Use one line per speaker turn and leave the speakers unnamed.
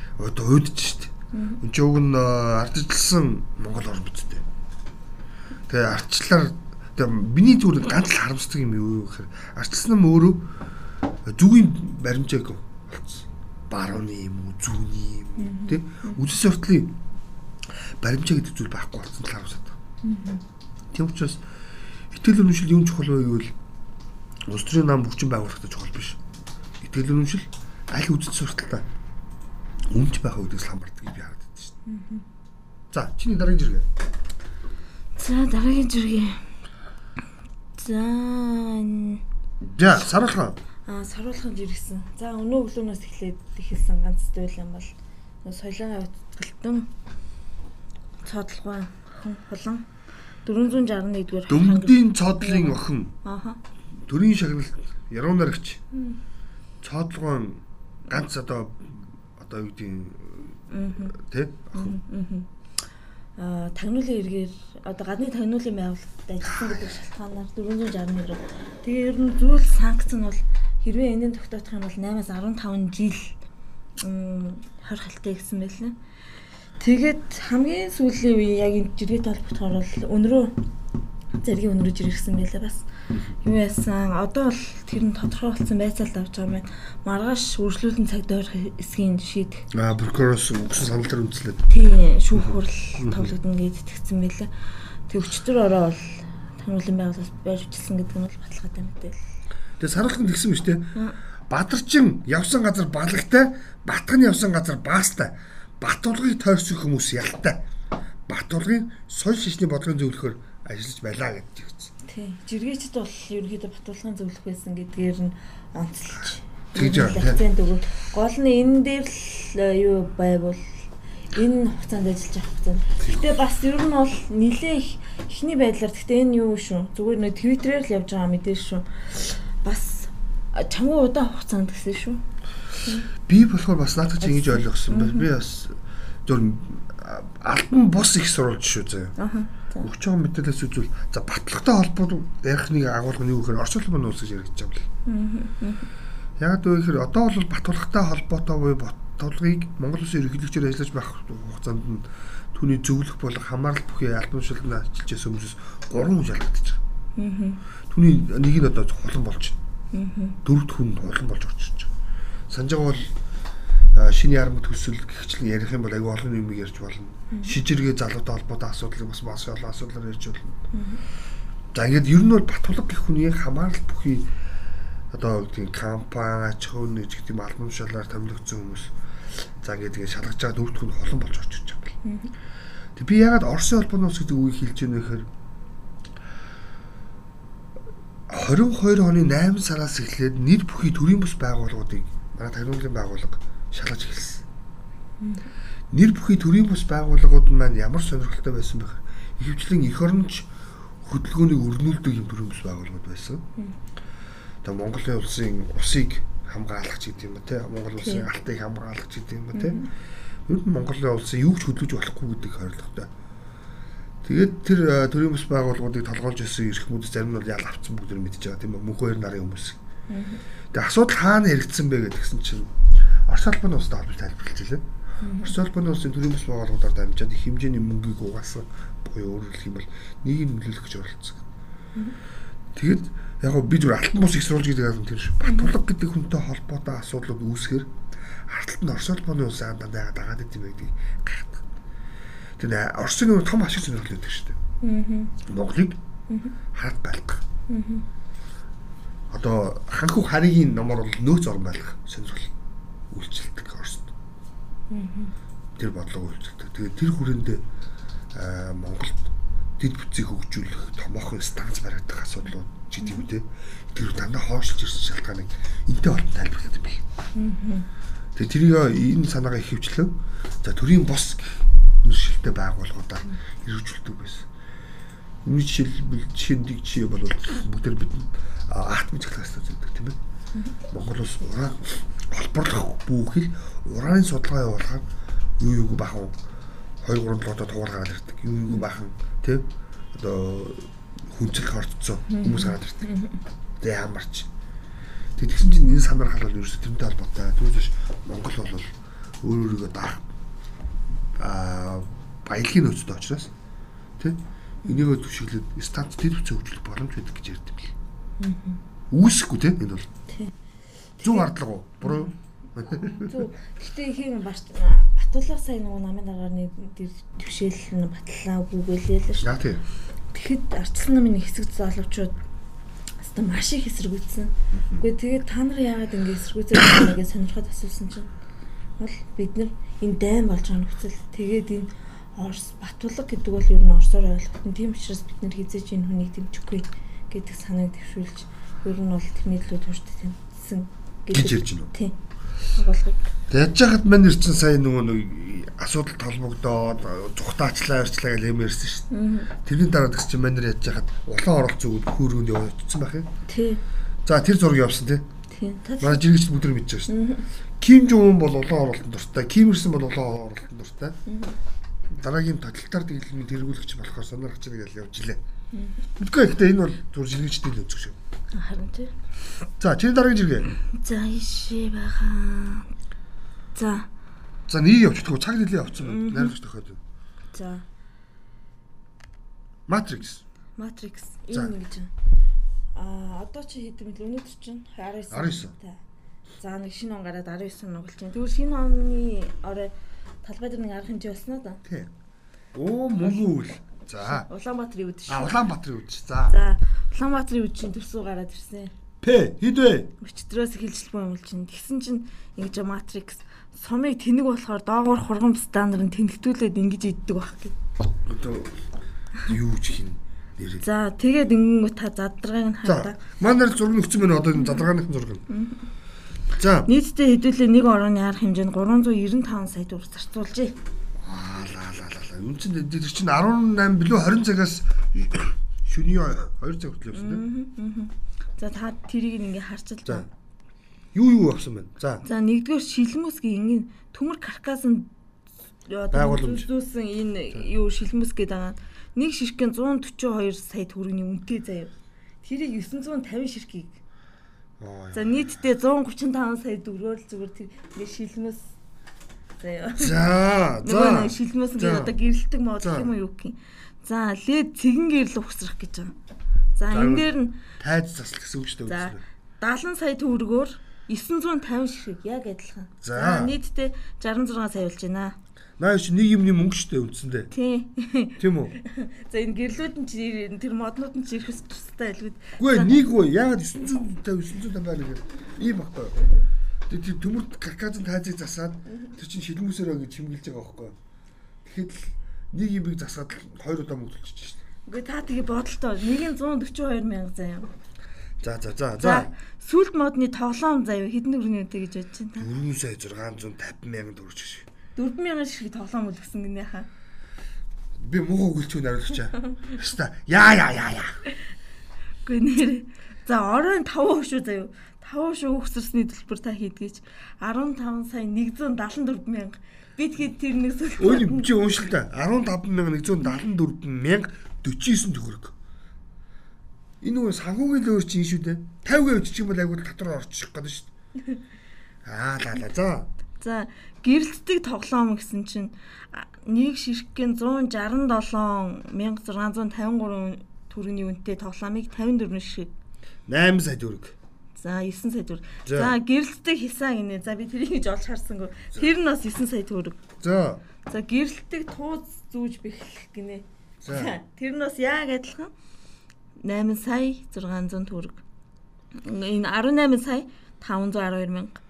Одоо уйдж шүү дээ. Энд чинь уг нь ардчилсан Монгол орн биз дээ. Тэгээ арчлаар миний зүгээр ганц л харамсдаг юм юу гэхээр арчилсан юм өөрөө зүгийн баримжааг болцсон. Барууны юм уу, зүүнний юм тий. Үдэс суртлын баримжаа гэдэг зүйл байхгүй болсон л харамсаад. Тийм учраас итгэл үнэмшил юм чухал вэ гэвэл улс төрийн нам хүчин байгуулахтай чухал биш. Итгэл үнэмшил аль үзэн сурталтай үнж байх үгдээс хамаардаг гэж би хараад байна шүү дээ. За, чиний дараагийн зэрэг.
За дараагийн зүргээ. За
За, саруулхан.
аа саруулхан жиргсэн. За өнөө өглөөнөөс эхлээд ихэлсэн ганц зүйл юм бол соёлын өвтгөлтөн цодлогоо хон холон 461-р
Дөнгөдийн цоодлын охин.
Ааха
төрийн шагналт яруу наригч цоодлогоон ганц одоо одоо юу гэдэг тий охин.
Аа тагнуулын эргээр одоо гадны тагнуулын байгууллагад ажилласан гэдэг шалтгаанаар 461-р. Тэгээ ер нь зүйл санкц нь бол хэрвээ энэний тогтоох юм бол 8-аас 15 жил м хорхолтой гэсэн байлаа. Тэгээд хамгийн сүүлийн үе яг энэ жиргээ талбартахаар бол өнрөө зэргийн өнрөө жиргсэн байлаа бас. Юу яасан одоо бол тэр нь тодорхой болсон байцаалд авч байгаа юм байна. Маргааш үргэлжлүүлэн цаг дойрох эсгийн шийдэх
а прокурорс өгсөн санал дээр үндэслээд
тийм шүүх хурал тоглогдно гэж итгэсэн байлаа. Тэг өчтөр ороо бол тагнуулын байгууллагаас байр училсан гэдэг нь бол баталгаатай мэдээл.
тэгээ саруулхан тэгсэн мэт те Бадарчин явсан газар балагтай Батган явсан газар баастай Батулгыг тойрсон хүмүүс ялтай Батулгын соёл шишний бодлогын зөвлөхөөр ажиллаж байлаа гэж хэлсэн.
Тий. Жиргээчд бол ерөнхийдөө батулгын зөвлөх байсан гэдгээр нь онцлж.
Тэгж.
Акцент өгөх. Гол нь энэ дээр л э, юу байвал энэ хугацаанд ажиллаж авах хугацаанд. Гэтэ бас ер нь бол нилээ их ихний байдлаар гэтэ энэ юу шүү. Зүгээр нэг твиттерээр л явж байгаа мэдээ шүү. Бас а, чамгүй удаан хугацаанд гэсэн шүү.
Би болохоор бас наадах чинь ингэж ойлгосон байна. Би бас зөв альбан бус их сурвалж шүү.
За.
Өгч байгаа мэдээлэлс үзвэл за батлагтай холбоо ярих нэг агуулга нь юу гэхээр улбаны улс гэж яригдж байгаа юм. Яг үү гэхээр одоо бол батлагтай холбоотой буюу батлагыг Монгол улсын ерөнхийлөгчөөр ажиллаж байх хугацаанд нь түүний зөвлөх болох хамаарал бүхий альбан шилдэн ажиллаж байсан хүмүүсээс 3 хүн шалгагдаж байгаа. Түүний нэг нь одоо хулан болж байна. Дөрөвд хүн хулан болж байгаа. Санаж байгаа бол шинэ ярамт төсөл гихчлэн ярих юм бол аюу олон юм ярьж болно. Шижиргээ залуутай холбоотой асуудлыг бас маш олон асуудлаар ярьж болно. За ингээд ер нь бол Батулга гэх хүний хамаарал бүхий одоо тийм компани аж ахуй нэгж гэдэг юм албан тушаалаар томилогдсон хүмүүс за ингээд ингээд шалгаж байгаа дөрөвд хүн холон болж очиж байгаа юм. Тэг би ягаад Оросын холбооны ус гэдэг үгийг хэлж байна гэхээр 22 оны 8 сараас эхлээд нэр бүхий төрийн бус байгууллагуудыг манай тагнуулын байгууллага шалгаж эхэлсэн. Нэр бүхий төрийн бус байгууллагууд маань ямар сонирхолтой байсан бэ? Ихэвчлэн эх оронч хөдөлгөөнийг өрнүүлдэг юм төрийн бус байгууллагууд байсан. Тэгээ Монголын улсын усыг хамгаалагч гэдэг юм ба те? Монгол улсын алтыг хамгаалагч гэдэг юм ба те? Ер нь Монголын улсын юу ч хөдөлж болохгүй гэдэг хариулгатай. Тэгээд тэр төрийн бус байгууллагуудыг толгойлж өссөн эрх мэдс зарим нь бол ял авцсан бүгд мэдж байгаа тийм үү? Мөнх хоёр нарын хүмүүс. Тэгээд асуудал хаана хэрэгцсэн бэ гэдгсэн чинь Орос улбаны улстай холбоотой тайлбарлаж байлаа. Орос улбаны улсын төрийн бус байгууллагуудаар дамжаад их хэмжээний мөнгийг угаасан буюу өөрөөр хэлэх юм бол нийгэм нөлөөлөх гэж оролцсон. Тэгэд яг гоо би зүгээр алтан бус их сурвалж гэдэг юм тэр шүү. Батулга гэдэг хүнтэй холбоотой асуудлууд үүсгэр арталт нь Орос улбаны улсын андаа дагаад дагаад идэм байдгийг гахдаг. Тэр Оросын нэг том ашиг сонирхол өгдөг шүү дээ. Монголыг хаад байлгах. Одоо ханху харийн номор бол нөөц орн байлгах сонирхол үйлчлдэг Оросд. Тэр бодлого үйлчлдэг. Тэгээд тэр хүрээндээ Монголд дэд бүтцийг хөгжүүлэх томоохон станц баригдах асуудлууд гэдэг юм те. Тэр дандаа хоошлж ирсэн шалтгааныг энтэй холбоотой тайлбарлаад байна. Тэгээ тэрийг энэ санаагаа ихэвчлэн за төрийн бос гэх нэршилтэй байгууллагуудаар хэрэгжүүлдэг байсан. Миний жишээлбэл жишээндийг жишээ бол бүгд бид атом технологи зөвдөг тийм ээ. Монгол улс уран холбоорлох бүхэл ураны судалгаа явуулахаар юу юу бахан 2 3 лото тугаар гараад ирдэг. Юу юу бахан тийм одоо хүнцэл хорцсон хүмүүс гараад ирдэг. Тэгээ ямарч. Тэг тэгсэн чинь энэ санаархал бол ерөөсө тэрнтэй холбоотой. Түүнээс биш Монгол бол өөр өөрийгөө даах аа баялагын нөөцтэй учраас тийм энийгөө түшиглээд станц дэд хүчээ хөгжүүлэх боломж байдаг гэж ярьд юм бэл. Үүсэхгүй тийм энэ бол. Зөв хардлага уу? Буруу юу?
Зөв. Гэтэ их юм Батулаа сая нөгөө намын дараагаар нэг төвшөөл нь батлаа бүгэлээ л шүү.
Яа тийм.
Тэгэхэд арчлан намын хэсэг залуучууд хэвээ маш их эсэргүүцсэн. Үгүй тэгээд та нар яагаад ингэ эсэргүүцээ байгааг сонирхоод асуусан чинь бол бид нар энэ дайм болж байгаа нөхцөл тэгээд энэ Орос Батулга гэдэг бол ер нь Оросоор ойлгохтон тийм учраас бид нар хизээж энэ хүнийг дэмжихгүй гэдэг санааг дэвшүүлж ер нь бол тэрний төлөө тууштай тэмцсэн
гэж ярьж байна.
Тийм.
Тэгж яхад мань нэр чинь сайн нөгөө нэг асуудал толбогдоод зүхтаачлаа ярьчлаа гэж ярьсан шүү дээ. Тэрний дараа тэгс чинь мань нэр яаж яхад улаан оролцоо үд хөөргөнд явагдсан байх юм.
Тий.
За тэр зураг явсан тий.
Тий.
Манай жиргэч бүдэр мэдчихэж шүү дээ. Ким Жун бол улаан оролтонд дуртай, Ким Ирсэн бол улаан оролтонд дуртай. Дараагийн тоталтар дэглэмийн тэргүүлэгч болохоор сонирхож байгаа гэж явж илээ. Мэдгүй ихтэй энэ бол зүр жиргэчтэй л үзэх шүү.
Харин тий.
За, чиний дараагийн жиргээ.
За, ишээ байгаа. За.
За, нэг явчихдаг цаг нэлээ явцсан байна. Найруулагч тохиод.
За.
Matrix.
Matrix энэ нэг байна. Аа, одоо чи хэдэн мэл өнөөдөр чинь 19.
19.
За, нэг шинэ он гараад 19 нугалж байна. Тэгвэл шинэ оны орой талбай дээр нэг арга хэмжээ болсноо да.
Тий. Оо, мөнгө үл. За.
Улаанбаатарын үд шүү.
А, Улаанбаатарын үд шүү. За.
За, Улаанбаатарын үд чинь төсөө гараад ирсэн.
П хэд вэ?
Өчтөрөөс хилжилбэн юм чинь. Тэгсэн чинь ингэж Matrix сумыг тэнэг болохоор доогуур хургам стандарт нь тэнэгтүүлээд ингэж иддэг байх гэв.
Одоо юу ч хин нэр.
За тэгээд ингэнгүү та задрагааг нь хаадаг.
Манай зураг нөхцөн байна одоо энэ задрагааны зураг. За
нийтдээ хэдүүлээ нэг орооны арга хэмжээнд 395 сая төгрөг зарцуулжээ.
Аа ла ла ла ла. Үн чинь тэр чинь 18 билүү 20 цагаас шөнийн 2 цаг хүртэл явсан тийм.
За та тэрийг ингээ харчил.
За. Юу юу авсан байна? За.
За нэгдүгээр шилмүсгийн ингээ төмөр каркасан зүүсэн энэ юу шилмүс гэдэг байгаа. Нэг ширхгэн 142 сая төгрөгийн үнэтэй заяа. Тэрийг 950 ширхгийг. За нийтдээ 135 сая төгрөгөөр зүгээр тэр ингээ шилмүс заяа.
За. За.
Шилмүс ингээ одоо гэрэлтэг мод юм уу юу гэх юм. За лед цэгэн гэрэл ухсрах гэж байгаа. За энэ дээр нь
тайз засал гэсэн үг шүү дээ.
70 сая төгрөгөөр 950 ширхэг яг адилхан. За нийтдээ 66 сая болж байна.
Наа чи нэг юмны мөнгө шүү дээ үндсэндээ.
Тийм.
Тийм үү?
За энэ гэрлүүд нь чи тэр моднууд нь чи ирэхс тустай илгүүд.
Үгүй нэг үү яагаад 950 950 байна гэх ийм багтаа. Тэр төмөрт карказын тайзыг засаад тэр чинь шилмүсээрөө гэж чимгэлж байгаа байхгүй. Тэгэхэд нэг юмыг засаад хоёр удаа мөнгө төлчих шүү дээ.
Үгүй та тэгээ бодолтой. Нэг нь 142 мянга заяа.
За за за за.
Сүлд модны тоглоом заяа хэдэн төгрөгийн үнэтэй гэж бодож байна та?
4 сая 650 мянган төгрөг шиг.
4 мянган шиг тоглоом үл гэсэн гинэ хаа.
Би муу өгүүлчих нариулчихаа. Хаста яа яа яа яа.
Үгүй нэр. За оройн 5% шүү заяа. 5% өгсөрсний төлбөр та хийдгээч 15 сая 174 мянга. Бид хэд тэр нэг
зүйл. Өө чи уншилтаа 15 мянга 174 мянга 49 төгрөг. Энэ нөгөө санхүүгийн л өөр чинь шүү дээ. 50% ч юм бол айгуу татвар орчих гээд шүү дээ. Аа ла ла за.
За гэрэлтдэг тоглоом гэсэн чинь нэг ширхгэн 167 1653 төгрөгийн үнэтэй тоглоомыг 54 ширхэг
8 сая төгрөг.
За 9 сая төгрөг. За гэрэлтдэг хисаа гинэ. За би тэрийг гэж олж харсангүй. Тэр нь бас 9 сая төгрөг.
За.
За гэрэлтдэг тууз зүүж бэхлэх гинэ. За тэр нь бас яг адилхан 8 сая 600 төгрөг. Энэ 18 сая 512 мянга.